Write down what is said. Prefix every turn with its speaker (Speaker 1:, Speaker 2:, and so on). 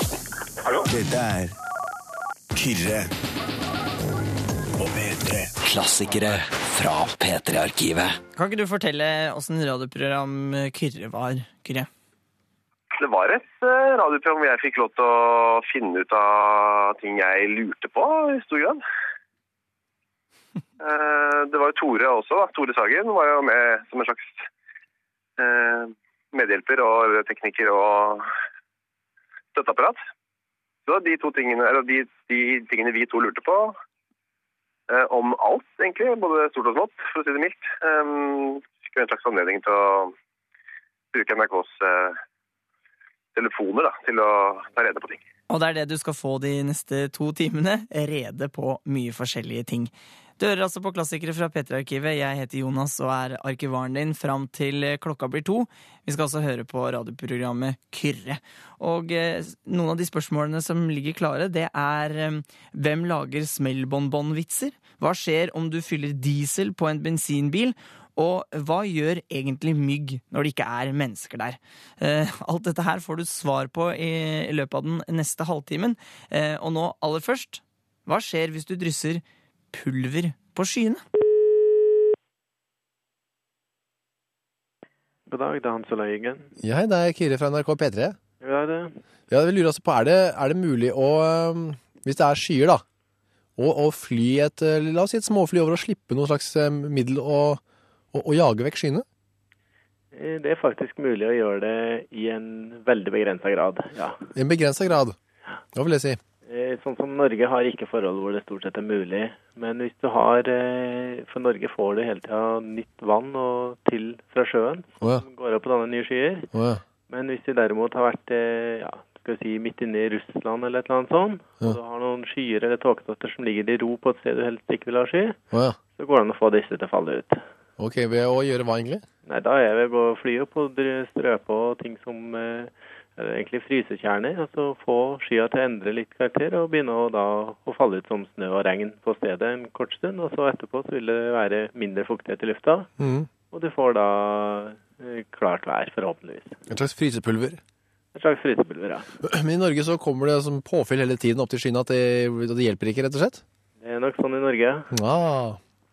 Speaker 1: Dette er Kyrre på P3.
Speaker 2: Klassikere fra P3-arkivet.
Speaker 3: Kan ikke du fortelle åssen radioprogram Kyrre var, Kyrre?
Speaker 4: Det var et eh, radioprogram hvor jeg fikk lov til å finne ut av ting jeg lurte på, i stor grad. Eh, Det var jo Tore også. da. Tore Sagen var jo med som en slags eh, medhjelper og tekniker og støtteapparat. Så de, to tingene, eller de, de tingene vi to lurte på, eh, om alt, egentlig, både stort og smått, for å si det mildt, eh, fikk jo en slags anledning til å bruke NRKs eh, telefoner da, til å ta rede på ting.
Speaker 3: Og det er det du skal få de neste to timene. Rede på mye forskjellige ting. Du hører altså på Klassikere fra P3-arkivet. Jeg heter Jonas og er arkivaren din fram til klokka blir to. Vi skal også høre på radioprogrammet Kyrre. Og eh, noen av de spørsmålene som ligger klare, det er eh, hvem lager smellbonbonvitser? Hva skjer om du fyller diesel på en bensinbil? Og hva gjør egentlig mygg når det ikke er mennesker der? Eh, alt dette her får du svar på i, i løpet av den neste halvtimen. Eh, og nå aller først, hva skjer hvis du drysser pulver på skyene?
Speaker 5: God dag, det er Hans Ola Hyggen.
Speaker 6: Ja, hei, det er Kyrre fra NRK P3.
Speaker 5: God dag, det.
Speaker 6: Ja, vi lurer altså på, er det, er det mulig å, øhm, hvis det er skyer da, å, å fly et, øh, la oss si et småfly over og slippe noen slags øhm, middel og, og, og jage vekk skyene?
Speaker 5: Eh, Det er faktisk mulig å gjøre det i en veldig begrensa grad, ja.
Speaker 6: I en begrenset grad, hva vil jeg si?
Speaker 5: Eh, Sånn som Norge har ikke forhold hvor det stort sett er mulig. Men hvis du har eh, For Norge får du hele tida nytt vann og til fra sjøen
Speaker 6: Å ja,
Speaker 5: som går opp og danner nye skyer.
Speaker 6: å ja.
Speaker 5: Men hvis du derimot har vært eh, ja, skal vi si midt inne i Russland eller et eller annet sånt,
Speaker 6: Ja.
Speaker 5: og du har noen skyer eller tåkedotter som ligger i ro på et sted du helst ikke vil ha sky,
Speaker 6: Å ja.
Speaker 5: så går det an å få disse til å falle ut.
Speaker 6: Ok, ved å gjøre hva egentlig?
Speaker 5: Nei, da er jeg ved å fly opp og dr- strø på ting som eh, er egentlig frysekjerner, og så få skya til å endre litt karakter og begynne å, da, å falle ut som snø og regn på stedet en kort stund. Og så etterpå så vil det være mindre fuktighet i lufta,
Speaker 6: Mhm.
Speaker 5: og du får da eh, klart vær, forhåpentligvis.
Speaker 6: En slags frysepulver.
Speaker 5: Et slags frysepulver, ja.
Speaker 6: Men i Norge så kommer det som påfyll hele tiden opp til skyene at det, at det hjelper ikke, rett og slett?
Speaker 5: Det er nok sånn i Norge.
Speaker 6: Ja.